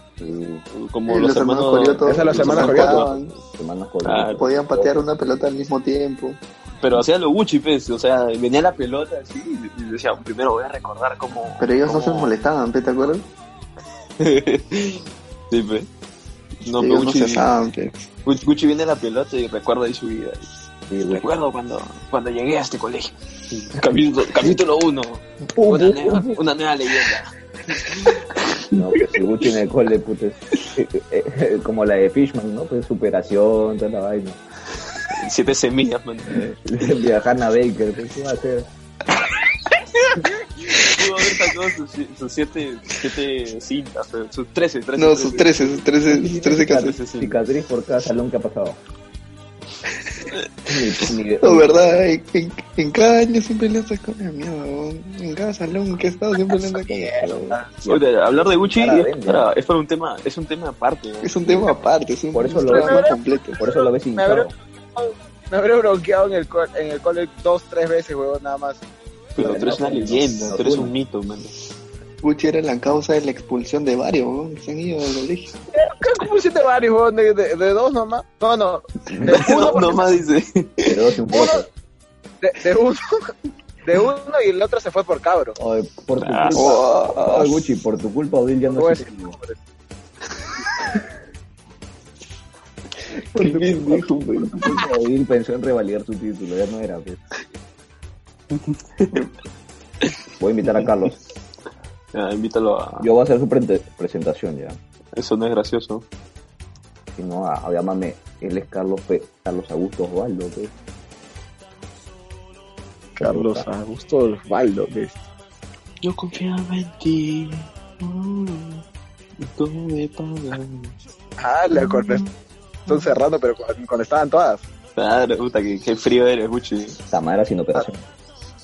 Sí, como Y los, los hermanos hermanos, Corioto. Esa es la los semana hermanos Corioto. Corioto. hermanos Claro. Podían patear una pelota al mismo tiempo. Pero hacía lo Gucci, pues, o sea, venía la pelota así y y decía, primero voy a recordar cómo... Pero ellos no se cómo-" molestaban, ¿pe? ¿te acuerdas? Sí, pues. No, pero ellos no se Gucci, asaban, pe. Gucci- Gucci viene la pelota y recuerda ahí su vida. Sí, Gucci. Recuerdo cuando, cuando llegué a este colegio. Capítulo, capítulo 1. Una, nueva- una nueva leyenda. No, pues si Gucci en el cole, puta, es- eh, eh, eh, como la de Fishman, ¿no? Pues superación, toda la vaina. Siete semillas, man. Viajar a Baker, pues, ¿qué va a hacer? Pudo haber sacado sus, sus siete, siete cintas, pero sus trece, trece. No, sus 13, sus 13, sus 13 Cicatriz. casos. sí, sí. Cicatriz por cada salón que ha pasado. Ni- ni- No, verdad, en, en- en cada año siempre le han sacado una mierda, weón. En cada salón que he estado siempre le han sacado una mierda. Oye, hablar de Gucci Para es vender. para, es para un tema, es un tema aparte. ¿no? Es un tema aparte, es un Por eso lo- tema más completo. Por eso lo ves Me habré, hinchado. me habré bronqueado en el, co- en el cole dos, tres veces, huevón, nada más. Pero Bueno, tú eres una no, leyenda, no, tú eres no. un mito, man. Gucci era la causa de la expulsión de varios, weón, que se han ido del colegio. Creo que puse de varios, huevón, de, de- de dos nomás. No, no, de uno, No, más dice. Pero es un uno, poco. de, de uno, de uno y el otro se fue por cabro. Ay, por tu Ah, oh. culpa. Ay, Oh, Gucci, por tu culpa, Odil ya no Voy a es decir íntimo. Por nombres. tu culpa, Odil pensó en revalidar su título, ya no era. pues. Voy a invitar a Carlos. Ya, invítalo a. Yo voy a hacer su prente- presentación ya. Eso no es gracioso. si no, a, a- llámame, él es Carlos, Pe- Carlos Augusto Osvaldo, pe. Carlos Augusto Osvaldo, pues. Yo confiaba en ti. Mm, y tú me pagas. Ah, la corté. Están cerrando, pero cuando, cuando estaban todas. Claro, puta, qué, qué frío eres, Gucci. Samara sin operación.